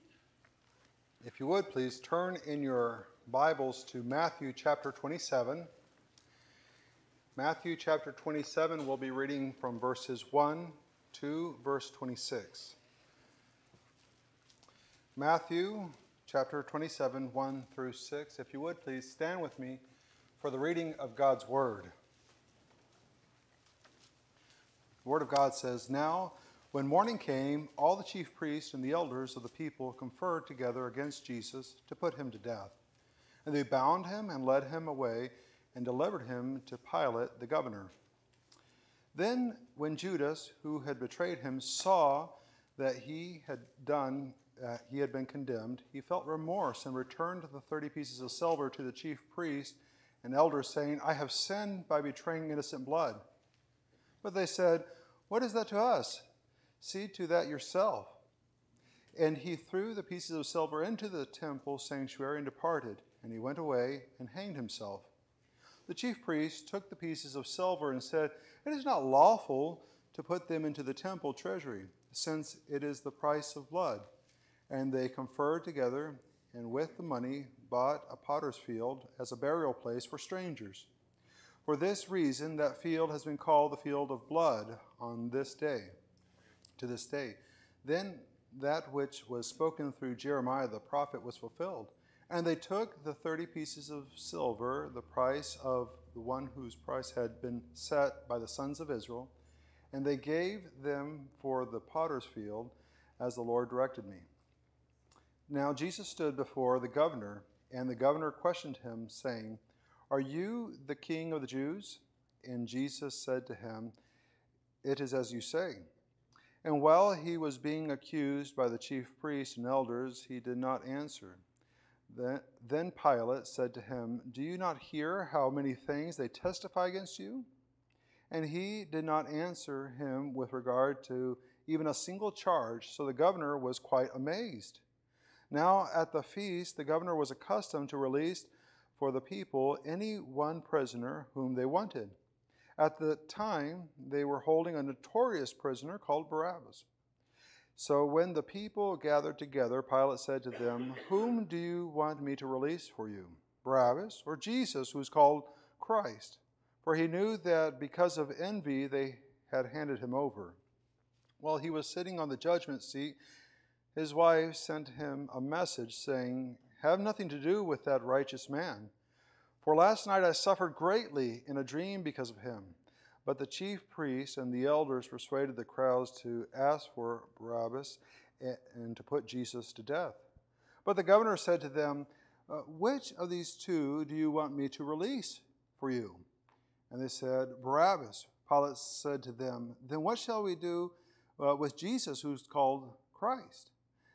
If you would, please turn in your Bibles to Matthew chapter 27. Matthew chapter 27, we'll be reading from verses 1 to verse 26. Matthew chapter 27, 1 through 6. If you would, please stand with me for the reading of God's Word. The Word of God says, Now, when morning came, all the chief priests and the elders of the people conferred together against Jesus to put him to death. And they bound him and led him away and delivered him to Pilate the governor. Then, when Judas, who had betrayed him, saw that he had done, uh, he had been condemned, he felt remorse and returned the thirty pieces of silver to the chief priest and elders, saying, I have sinned by betraying innocent blood. But they said, What is that to us? See to that yourself. And he threw the pieces of silver into the temple sanctuary and departed. And he went away and hanged himself. The chief priests took the pieces of silver and said, It is not lawful to put them into the temple treasury, since it is the price of blood. And they conferred together, and with the money bought a potter's field as a burial place for strangers. For this reason, that field has been called the field of blood on this day to this day. Then that which was spoken through Jeremiah the prophet was fulfilled. And they took the thirty pieces of silver, the price of the one whose price had been set by the sons of Israel, and they gave them for the potter's field, as the Lord directed me. Now Jesus stood before the governor, and the governor questioned him, saying, Are you the king of the Jews? And Jesus said to him, It is as you say. And while he was being accused by the chief priests and elders, he did not answer. Then Pilate said to him, Do you not hear how many things they testify against you? And he did not answer him with regard to even a single charge, so the governor was quite amazed. Now at the feast, the governor was accustomed to release for the people any one prisoner whom they wanted. At the time, they were holding a notorious prisoner called Barabbas. So when the people gathered together, Pilate said to them, Whom do you want me to release for you, Barabbas or Jesus, who is called Christ? For he knew that because of envy they had handed him over. While he was sitting on the judgment seat, his wife sent him a message saying, Have nothing to do with that righteous man for last night I suffered greatly in a dream because of him. But the chief priests and the elders persuaded the crowds to ask for Barabbas and to put Jesus to death. But the governor said to them, uh, Which of these two do you want me to release for you? And they said, Barabbas. Pilate said to them, Then what shall we do uh, with Jesus, who's called Christ?